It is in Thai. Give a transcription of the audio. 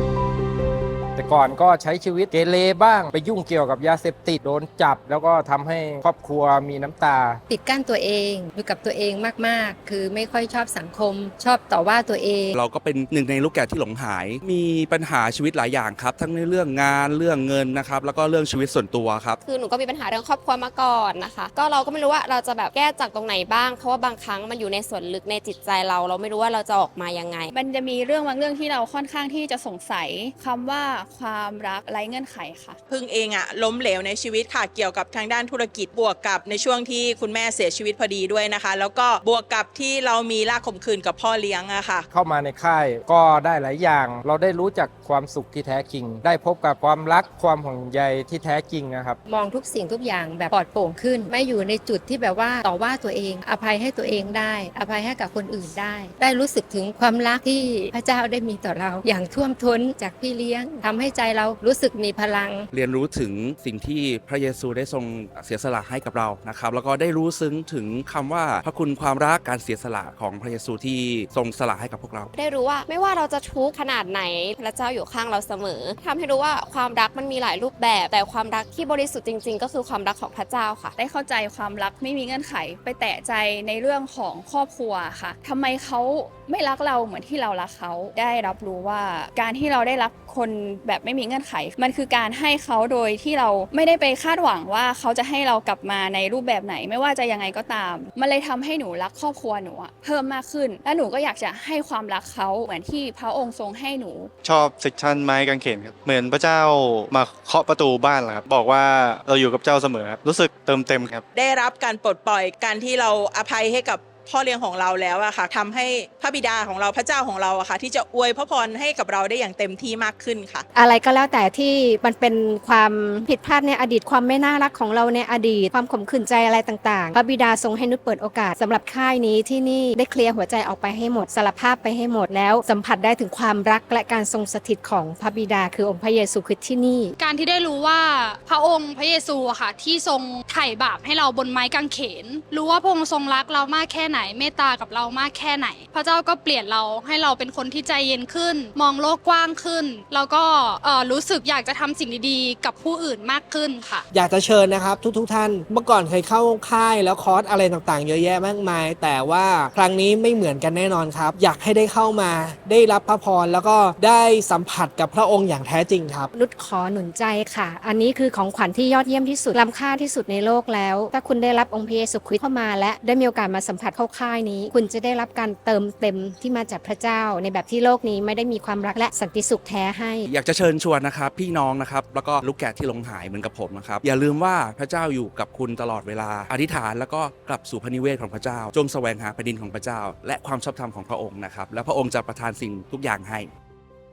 แต่ก่อนก็ใช้ชีวิตเกเรบ้างไปยุ่งเกี่ยวกับยาเสพติดโดนจับ แล้วก็ทำให้ครอบครัวมีน้ำตาปิดกั้นตัวเองอยู่กับตัวเองมากๆ คือไม่ค่อยชอบสังคม ชอบต่อว่าตัวเอง เราก็เป็นหนึ่งในลูกแกะที่หลงหาย มีปัญหาชีวิตหลายอย่างครับ ทั้งในเรื่องงานเรื่องเงินนะครับแล้วก็เรื่องชีวิตส่วนตัวครับคือหนูก็มีปัญหาเรื่องครอบครัวมาก่อนนะคะ ก็เราก็ไม่รู้ว่าเราจะแบบแก้จากตรงไหนบ้าง เพราะว่าบางครั้งมันอยู่ในส่วนลึกในจิตใจเรา เราไม่รู้ว่าเราจะออกมายังไง มันจะมีเรื่องบางเรื่องที่เราค่อนข้างที่จะสงสัยคำว่าความรักไร้เงื่อนไขค่ะ พึ่งเองอะล้มเหลวในชีวิตค่ะเกี่ยวกับทางด้านธุรกิจบวกกับในช่วงที่คุณแม่เสียชีวิตพอดีด้วยนะคะ แล้วก็บวกกับที่เรามีลากข่มขืนกับพ่อเลี้ยงอะค่ะ เข้ามาในค่ายก็ได้หลายอย่าง เราได้รู้จักความสุขที่แท้จริง ได้พบกับความรักความห่วงใยที่แท้จริงนะครับ มองทุกสิ่งทุกอย่างแบบปลอดโปร่งขึ้น ไม่อยู่ในจุดที่แบบว่าต่อว่าตัวเอง อภัยให้ตัวเองได้ อภัยให้กับคนอื่นได้ ได้รู้สึกถึงความรักที่พระเจ้าได้มีต่อเรา อย่างท่วมท้นจากพี่เลี้ยงทำให้ใจเรารู้สึกมีพลัง เรียนรู้ถึงสิ่งที่พระเยซูได้ทรงเสียสละให้กับเรานะครับ แล้วก็ได้รู้ซึ้งถึงคำว่าพระคุณความรักการเสียสละของพระเยซูที่ทรงสละให้กับพวกเรา ได้รู้ว่าไม่ว่าเราจะทุกข์ขนาดไหนพระเจ้าอยู่ข้างเราเสมอทำให้รู้ว่าความรักมันมีหลายรูปแบบ แต่ความรักที่บริสุทธิ์จริง ๆ ก็คือความรักของพระเจ้าค่ะ ได้เข้าใจความรักไม่มีเงื่อนไข ไปแตะใจในเรื่องของครอบครัวค่ะทำไมเขาไม่รักเราเหมือนที่เรารักเขาได้รับรู้ว่าการที่เราได้รักคนแบบไม่มีเงื่อนไข มันคือการให้เขาโดยที่เราไม่ได้ไปคาดหวังว่าเขาจะให้เรากลับมาในรูปแบบไหน ไม่ว่าจะยังไงก็ตาม มันเลยทำให้หนูรักครอบครัวหนูอะเพิ่มมากขึ้น และหนูก็อยากจะให้ความรักเขาเหมือนที่พระองค์ทรงให้หนู ชอบเซกชันไม้กางเขนครับเหมือนพระเจ้ามาเคาะประตูบ้านแหละครับบอกว่าเราอยู่กับเจ้าเสมอครับรู้สึกเติมเต็มครับ ได้รับการปลดปล่อยการที่เราอภัยให้กับ พ่อเลี้ยงของเราแล้วอะค่ะทำให้พระบิดาของเราพระเจ้าของเราอะค่ะ ที่จะอวยพระพรให้กับเราได้อย่างเต็มที่มากขึ้นค่ะ อะไรก็แล้วแต่ที่มันเป็นความผิดพลาดในอดีตความไม่น่ารักของเราในอดีต ความขมขื่นใจอะไรต่างๆ พระบิดาทรงให้นุชเปิดโอกาสสำหรับค่ายนี้ที่นี่ได้เคลียร์หัวใจออกไปให้หมดสารภาพไปให้หมดแล้วสัมผัสได้ถึงความรักและการทรงสถิตของพระบิดา คือองค์พระเยซูคริสต์ที่นี่ การที่ได้รู้ว่าพระองค์พระเยซูอะค่ะ ที่ทรงไถ่บาปให้เราบนไม้กางเขน รู้ว่าพระองค์ทรงรักเรามากแค่ไหนเมตตากับเรามากแค่ไหน พระเจ้าก็เปลี่ยนเราให้เราเป็นคนที่ใจเย็นขึ้น มองโลกกว้างขึ้น แล้วก็เอ่อรู้สึกอยากจะทำสิ่งดีๆ กับผู้อื่นมากขึ้นค่ะ อยากจะเชิญนะครับทุกๆทท่าน เมื่อก่อนเคยเข้าค่ายแล้วคอร์สอะไรต่างๆ เยอะแยะมากมาย แต่ว่าครั้งนี้ไม่เหมือนกันแน่นอนครับ อยากให้ได้เข้ามาได้รับพระพรแล้วก็ได้สัมผัสกับพระองค์อย่างแท้จริงครับนุชขอหนุนใจค่ะ อันนี้คือของขวัญที่ยอดเยี่ยมที่สุดล้ำค่าที่สุดในโลกแล้ว ถ้าคุณได้รับองค์พระเยซูคริสต์เข้ามาและได้มีโอกาสมาสัมผัสเข้าค่ายนี้ คุณจะได้รับการเติมเต็มที่มาจากพระเจ้า ในแบบที่โลกนี้ไม่ได้มีความรักและสันติสุขแท้ให้ อยากจะเชิญชวนนะครับ พี่น้องนะครับ แล้วก็ลูกแกะที่หลงหายเหมือนกับผมนะครับ อย่าลืมว่าพระเจ้าอยู่กับคุณตลอดเวลา อธิษฐานแล้วก็กลับสู่พระนิเวศของพระเจ้า จงแสวงหาแผ่นดินของพระเจ้า และความชอบธรรมของพระองค์นะครับ และพระองค์จะประทานสิ่งทุกอย่างให้